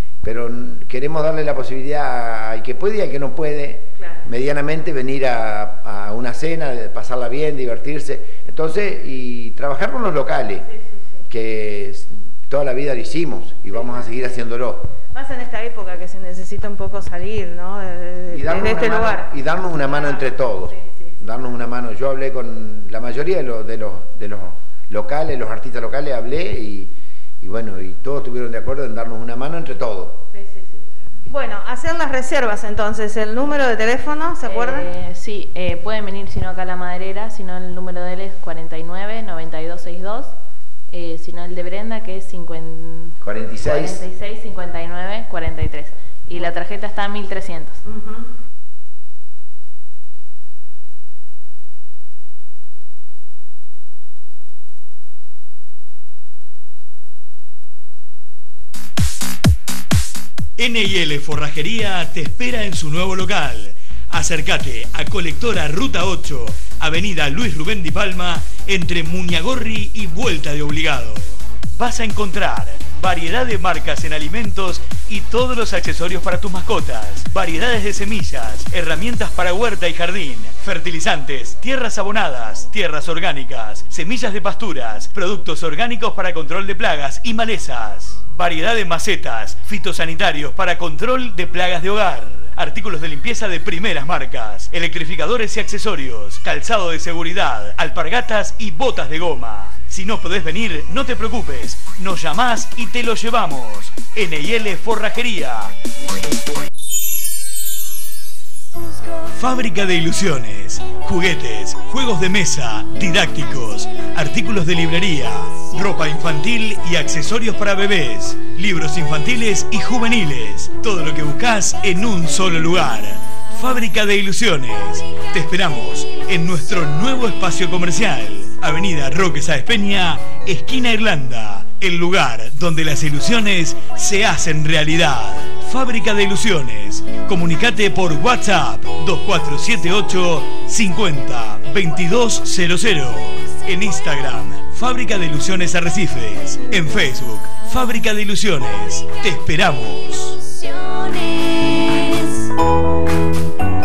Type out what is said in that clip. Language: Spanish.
Pero queremos darle la posibilidad al que puede y al que no puede, medianamente venir a, a una cena, de pasarla bien, divertirse. Entonces, y trabajar con los locales, que toda la vida lo hicimos y vamos a seguir haciéndolo. Más en esta época que se necesita un poco salir, ¿no? De, de- Y darnos, este mano, lugar. y darnos una mano entre todos. Darnos una mano. Yo hablé con la mayoría de los, de los, de los locales, los artistas locales, hablé y, y bueno, y todos estuvieron de acuerdo en darnos una mano entre todos. Bueno, hacer las reservas entonces, el número de teléfono, ¿se acuerdan? Eh, sí, eh, pueden venir si no acá a la maderera, si no el número de él es 49 9262, eh, si no el de Brenda que es 50 46. 46 59 43 y la tarjeta está a 1300. NIL Forrajería te espera en su nuevo local. Acércate a Colectora Ruta 8, Avenida Luis Rubén Di Palma, entre Muñagorri y Vuelta de Obligado. Vas a encontrar variedad de marcas en alimentos y todos los accesorios para tus mascotas, variedades de semillas, herramientas para huerta y jardín, fertilizantes, tierras abonadas, tierras orgánicas, semillas de pasturas, productos orgánicos para control de plagas y malezas. Variedad de macetas, fitosanitarios para control de plagas de hogar. Artículos de limpieza de primeras marcas, electrificadores y accesorios, calzado de seguridad, alpargatas y botas de goma. Si no podés venir, no te preocupes, nos llamás y te lo llevamos. NIL Forrajería. Fábrica de ilusiones, juguetes, juegos de mesa, didácticos, artículos de librería, ropa infantil y accesorios para bebés, libros infantiles y juveniles. Todo lo que buscas en un solo lugar. Fábrica de ilusiones. Te esperamos en nuestro nuevo espacio comercial. Avenida Roque Sáez Peña, esquina Irlanda. El lugar donde las ilusiones se hacen realidad. Fábrica de Ilusiones. Comunicate por WhatsApp 2478 50 2200. En Instagram, Fábrica de Ilusiones Arrecifes. En Facebook, Fábrica de Ilusiones. Te esperamos.